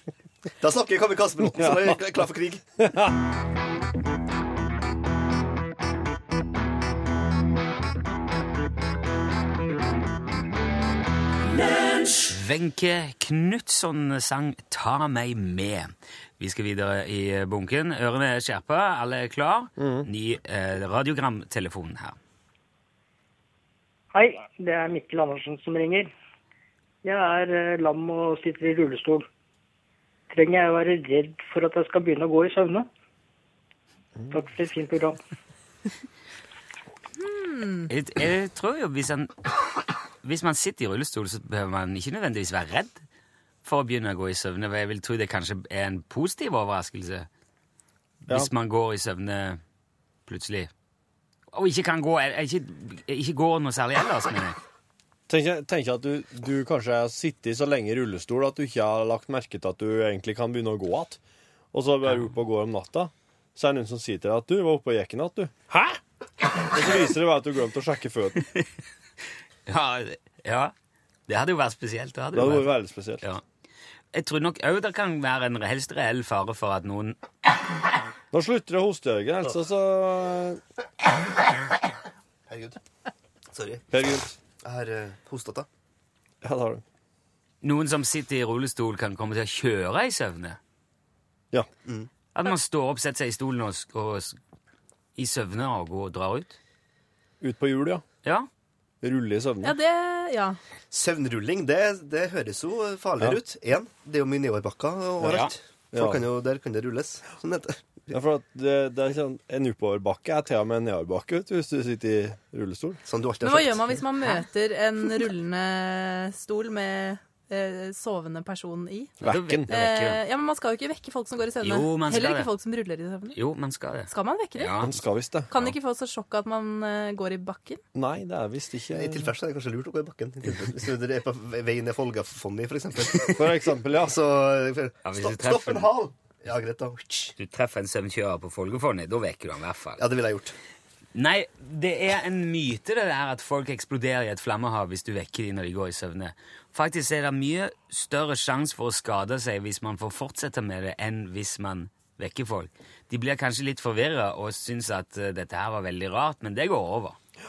Da snakker jeg kamikazepiloten, så er jeg klar for krig. Wenche Knutson sang 'Ta meg med'. Vi skal videre i bunken. Ørene er skjerpa, alle er klar. Mm. Ny eh, radiogramtelefon her. Hei, det er Mikkel Andersen som ringer. Jeg er eh, lam og sitter i rullestol. Trenger jeg å være redd for at jeg skal begynne å gå i søvne? Takk for et fint program. Jeg, jeg tror jo hvis, han, hvis man sitter i rullestol, så behøver man ikke nødvendigvis være redd for å begynne å gå i søvne. for Jeg vil tro det kanskje er en positiv overraskelse hvis man går i søvne plutselig. Og ikke kan gå, ikke, ikke går noe særlig ellers, mener jeg. Tenk, tenk at du, du kanskje har sittet så lenge i rullestol at du ikke har lagt merke til at du egentlig kan begynne å gå igjen. Og så er du oppe og går om natta. Så er det noen som sier til deg at du var oppe og gikk i natt, du. Hæ? Og så viser det bare at du glemte å sjekke føttene. Ja, det- ja. Det hadde jo vært spesielt. Det hadde, Det jo hadde vært. veldig spesielt. Ja. Jeg tror nok òg det kan være en helst reell fare for at noen Nå slutter det å hoste, Jørgen. Altså, så Herregud. Sorry. Herregud. Jeg har uh, hostet da. Ja, det har du. Noen som sitter i rullestol, kan komme til å kjøre i søvne. Ja. At man står opp, setter seg i stolen og, sk- og s- i søvne og går og drar ut. Ut på hjul, ja. Ja. Rulle i søvne. Ja, det Ja. Søvnrulling, det, det høres jo farligere Ja. ut. Én, det er jo mye nedoverbakker overalt. Ja. Folk Ja. Kan jo, der kan det rulles. Sånn heter det. Ja, for at det, det er sånn, En oppoverbakke er til og med en nedoverbakke vet du, hvis du sitter i rullestol. Som Sånn du alltid Men hva gjør man hvis man møter en rullende stol med eh, sovende person i? Vekken. Eh, ja, men Man skal jo ikke vekke folk som går i søvne. Jo, man skal Heller ikke det. folk som ruller i søvne. Jo, man skal det. Skal man vekke dem? Ja. Man skal visst det. Kan de ikke få så sjokk at man eh, går i bakken? Nei, det er visst ikke I tilfelle så er det kanskje lurt å gå i bakken. i tilfelle. Hvis du er på vei ned Folgafonny, for eksempel. For eksempel, ja. Så Ja, hvis du stopp, treffer stopp en den. hal! Ja, greit, da. Du treffer en søvnkjører på Folgefonnet, da vekker du ham i hvert fall. Ja, det ville jeg gjort. Nei, det er en myte det der at folk eksploderer i et flammehav hvis du vekker dem når de går i søvne. Faktisk er det mye større sjanse for å skade seg hvis man får fortsette med det, enn hvis man vekker folk. De blir kanskje litt forvirra og syns at eh, dette her var veldig rart, men det går over.